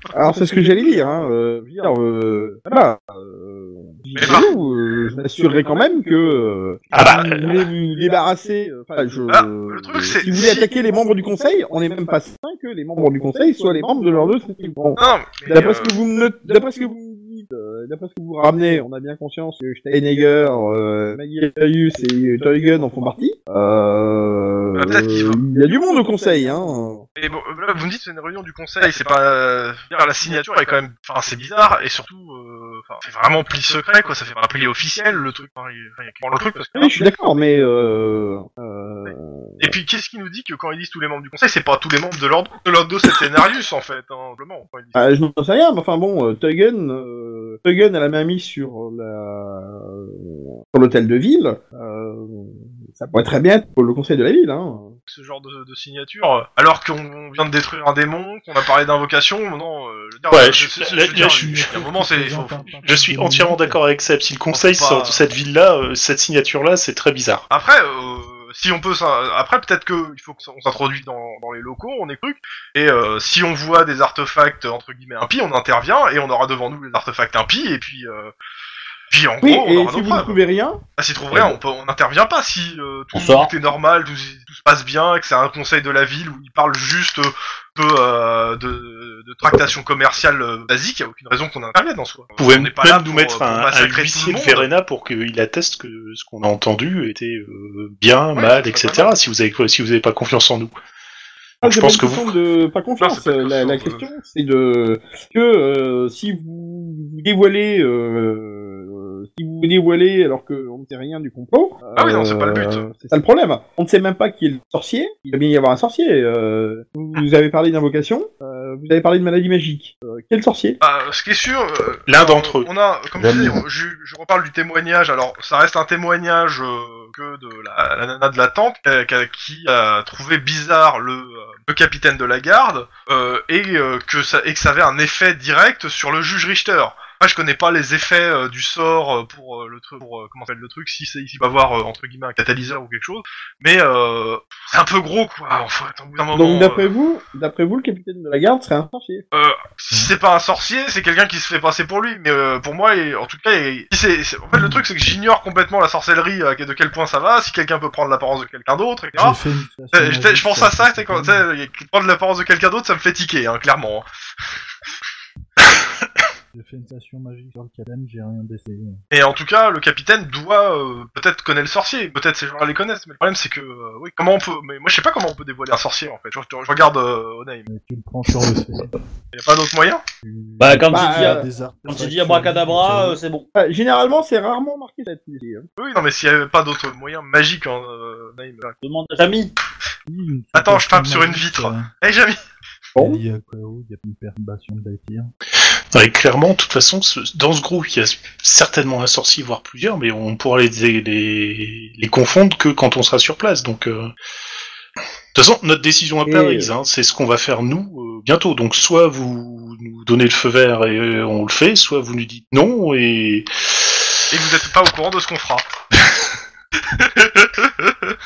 Alors c'est ce que j'allais dire, hein. Euh, je veux dire, euh, ah bah, euh, Mais bah. vous, euh, je m'assurerai quand même que euh, Ah bah, si vous voulez vous débarrasser. euh, enfin, je, euh, Ah, le truc, c'est- si vous voulez si- attaquer les membres du conseil, on n'est même pas certain que les membres du conseil soient les membres de leur deux. Bon. Non, mais, D'après euh, ce que vous me, d'après ce que vous me dites euh, d'après ce que vous ramenez, on a bien conscience que Steinegger, euh, Magirus et Toygun en font partie. Euh, Ah, peut-être qu'il va- il y a du monde au conseil, hein. Mais bon, euh, là, vous me dites c'est une réunion du conseil, c'est pas. euh, dire, la signature est quand même. Enfin, c'est bizarre, et surtout, euh, enfin, c'est vraiment pli secret, quoi. Ça fait pas pli officiel, le truc. Enfin, il- enfin, il y a quelque chose dans le truc, parce que- Oui, je suis d'accord, mais euh, euh, Et puis, qu'est-ce qui nous dit que quand ils disent tous les membres du conseil, c'est pas tous les membres de l'ordre De l'ordre, c'est Scénarius, en fait, hein, simplement. Enfin, ils disent- Ah, je n'en sais rien, mais enfin bon, euh, Tuggen, euh, Tuggen, elle a la mis sur la, sur l'hôtel de ville. Euh, ça pourrait très bien être pour le conseil de la ville, hein. ce genre de, de signature, euh, alors qu'on on vient de détruire un démon, qu'on a parlé d'invocation, non, euh, je veux dire, Ouais, euh, je- c'est- c'est- là- veux là, dire, je suis- il y a un moment, c'est, faut- faut- Je suis Mmh. entièrement d'accord avec Seb. Si le conseil Faut pas- sort de cette ville-là, euh, cette signature-là, c'est très bizarre. Après, euh, si on peut, s'in- après peut-être que il faut qu'on s'introduise dans, dans les locaux, on est truc, et euh, si on voit des artefacts entre guillemets impies, on intervient et on aura devant nous les artefacts impies, et puis, euh, puis en Oui, gros, on et aura si nos vous ne preuves. trouvez rien, Ah, s'ils trouvent rien, on peut- on n'intervient pas si euh, tout, On sort. tout est normal, tout, tout se passe bien, que c'est un conseil de la ville où ils parlent juste euh, peu euh, de, de tractation commerciale euh, basique, il n'y a aucune raison qu'on intervienne en soi. Vous pouvez On n'est même pas là nous pour, euh, mettre pour un, un massacrer tout huissier le de monde. Verena pour qu'il atteste que ce qu'on a entendu était euh, bien, Ouais, mal, c'est etc. pas mal. Si vous avez si vous n'avez pas confiance en nous. Ah, je c'est pense pas une que question de pas Non, confiance. euh, c'est pas une la, la question, question, c'est de que euh, si vous dévoilez, euh, euh, si vous dévoilez alors qu'on ne sait rien du complot. Ah oui, non, c'est pas le but. euh, C'est ça le problème. On ne sait même pas qui est le sorcier. Il va bien y avoir un sorcier. euh, vous, vous avez parlé d'invocation. euh, vous avez parlé de maladie magique. Euh, quel sorcier Bah, ce qui est sûr, euh, L'un d'entre eux. on a, comme je disais, on- je, je reparle du témoignage. Alors, ça reste un témoignage euh, que de la, la nana de la tente euh, qui a- qui a trouvé bizarre le, euh, le capitaine de la garde euh, et, euh, que ça, et que ça avait un effet direct sur le juge Richter. Moi, je connais pas les effets euh, du sort euh, pour euh, le truc, pour euh, comment s'appelle le truc, si c'est ici va avoir euh, entre guillemets un catalyseur ou quelque chose, mais euh, c'est un peu gros quoi. Enfin, au bout d'un moment. Donc euh, d'après vous, d'après vous, le capitaine de la garde serait un sorcier. si c'est pas un sorcier, c'est quelqu'un qui se fait passer pour lui. Mais euh, pour moi, et- en tout cas, et- si c'est- c'est- en fait, le truc, c'est que j'ignorais complètement la sorcellerie, euh, de quel point ça va, si quelqu'un peut prendre l'apparence de quelqu'un d'autre, etc. J'ai fait une citation Euh, j'étais- Je magique, pense à ça, c'est quand c'est- t'sais, prendre l'apparence de quelqu'un d'autre, ça me fait tiquer, hein, clairement. J'ai fait une station magique sur le cadenne, j'ai rien d'essayé. Et en tout cas, le capitaine doit euh, peut-être connaître le sorcier, peut-être ces gens-là les connaissent. Mais le problème, c'est que euh, oui, comment on peut Mais moi, je sais pas comment on peut dévoiler un sorcier en fait. Je, je- je regarde euh, Onaim. Mais tu le prends sur le fait. Y a pas d'autre moyen Tu- Bah, quand Bah, il dit, euh, euh, des artefacts quand il dit abracadabra, sur- euh, c'est bon. Euh, généralement, c'est rarement marqué cette idée. hein. Oui, non, mais s'il y avait pas d'autre moyen magique, hein, euh, Onaim. Demande à Jamie. Oui, une Attends, je tape citation sur une magique, vitre. euh, Hey, Jamie. Bon. Il y a quoi Il y a une perturbation de l'Aïtir. Ouais, clairement, de toute façon, ce- dans ce groupe, il y a certainement un sorcier, voire plusieurs, mais on pourra les, les, les confondre que quand on sera sur place. Donc, euh, de toute façon, notre décision est Et- prise. hein, c'est ce qu'on va faire nous euh, bientôt. Donc, soit vous nous donnez le feu vert et euh, on le fait, soit vous nous dites non et et vous n'êtes pas au courant de ce qu'on fera.